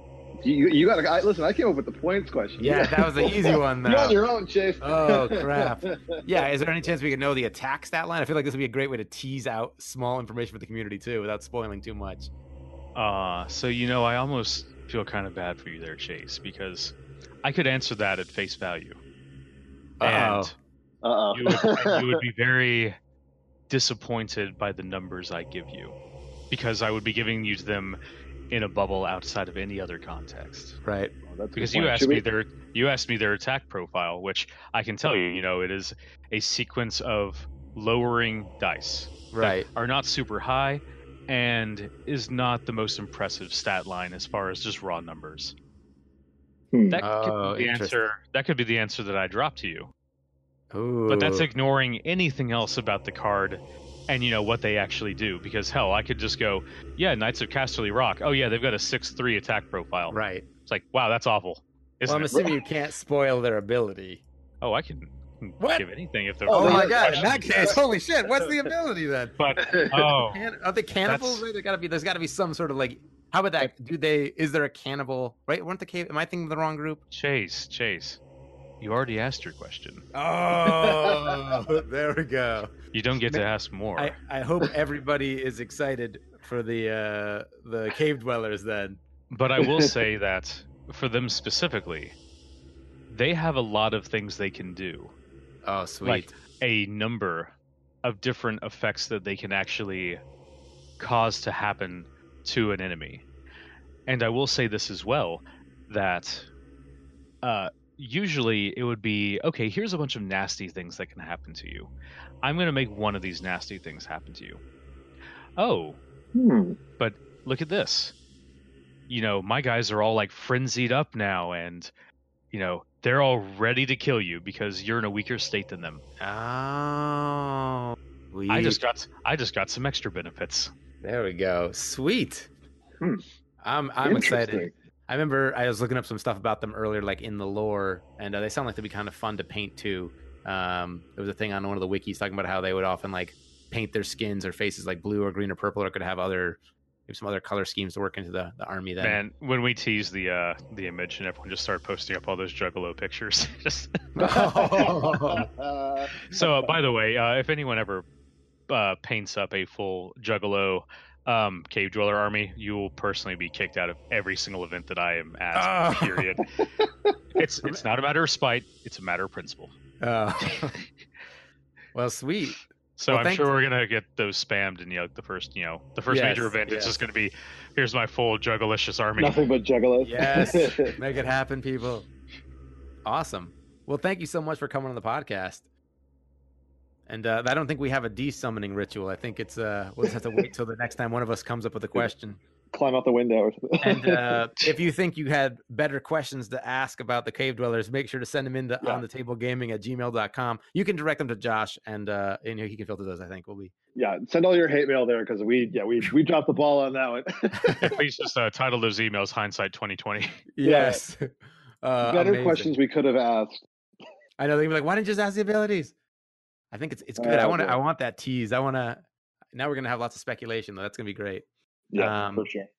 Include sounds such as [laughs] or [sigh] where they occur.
You you got to listen. I came up with the points question. Yeah, that was the [laughs] easy one, You're on your own, Chase. Oh, crap. [laughs] Yeah, is there any chance we could know the attack stat line? I feel like this would be a great way to tease out small information for the community too, without spoiling too much. Uh, so you know, I almost feel kind of bad for you there, Chase, because I could answer that at face value, Uh-oh. and Uh you would, and you would be very disappointed by the numbers I give you, because I would be giving you them in a bubble outside of any other context. Right. Because you asked me their you asked me their attack profile, which I can tell you, you know, it is a sequence of lowering dice that Right. are not super high and is not the most impressive stat line as far as just raw numbers. Hmm. That Oh, could be the answer. That could be the answer that I drop to you. Ooh. But that's ignoring anything else about the card and you know what they actually do. Because hell, I could just go, yeah, Knights of Casterly Rock. Oh yeah, they've got a six three attack profile. right. It's like, wow, that's awful. Well, I'm it? [laughs] assuming you can't spoil their ability. Oh, I can What? give anything if they're. Oh, Oh, my have god! In that case, holy shit! What's the ability then? But [laughs] oh, are they cannibals? That's- Right? There gotta be. There's gotta be some sort of like. How about that? Do they? Is there a cannibal? Right? Weren't the cave? Am I thinking of the wrong group? Chase, Chase. You already asked your question. Oh, [laughs] there we go. You don't get to ask more. I, I hope everybody is excited for the uh, the cave dwellers then. But I will [laughs] say that for them specifically, they have a lot of things they can do. Oh, sweet. Like a number of different effects that they can actually cause to happen to an enemy. And I will say this as well that uh, usually it would be okay, here's a bunch of nasty things that can happen to you. I'm going to make one of these nasty things happen to you. Oh, Hmm. but look at this. You know, my guys are all like frenzied up now and you know, they're all ready to kill you because you're in a weaker state than them. oh, I just got I just got some extra benefits. There we go. Sweet. Hmm. I'm I'm excited. Interesting. I remember I was looking up some stuff about them earlier, like in the lore, and uh, they sound like they'd be kind of fun to paint too. Um, there was a thing on one of the wikis talking about how they would often like paint their skins or faces like blue or green or purple, or could have other maybe some other color schemes to work into the, the army. Then Man, when we teased the uh the image and everyone just started posting up all those juggalo pictures. [laughs] just [laughs] so uh, by the way, uh, if anyone ever uh, paints up a full juggalo um, cave dweller army, you will personally be kicked out of every single event that I am at. Oh. Period. [laughs] It's it's not a matter of spite; it's a matter of principle. Uh, [laughs] well, sweet. So Well, I'm sure we're gonna get those spammed in you know, the first you know the first major event. yes. It's just gonna be here's my full juggalicious army. Nothing but juggalos. Yes, [laughs] make it happen, people. Awesome. Well, thank you so much for coming on the podcast. And uh, I don't think we have a de-summoning ritual. I think it's uh, we'll just have to wait till the next time one of us comes up with a question. Climb out the window or something. And uh, [laughs] if you think you had better questions to ask about the cave dwellers, make sure to send them into Yeah. on the table gaming at gmail.com. You can direct them to Josh and uh, and he can filter those. I think We'll be yeah, send all your hate mail there because we yeah we we dropped the ball on that one. Yeah, [laughs] please [laughs] just uh, title those emails "Hindsight 2020." yes. Uh, Better amazing. questions we could have asked. I know they're gonna be like, why didn't you just ask the abilities? I think it's it's good. I Oh, want to. I want that tease. I want to. Now we're gonna have lots of speculation though. That's gonna be great. Yeah, Um, for sure.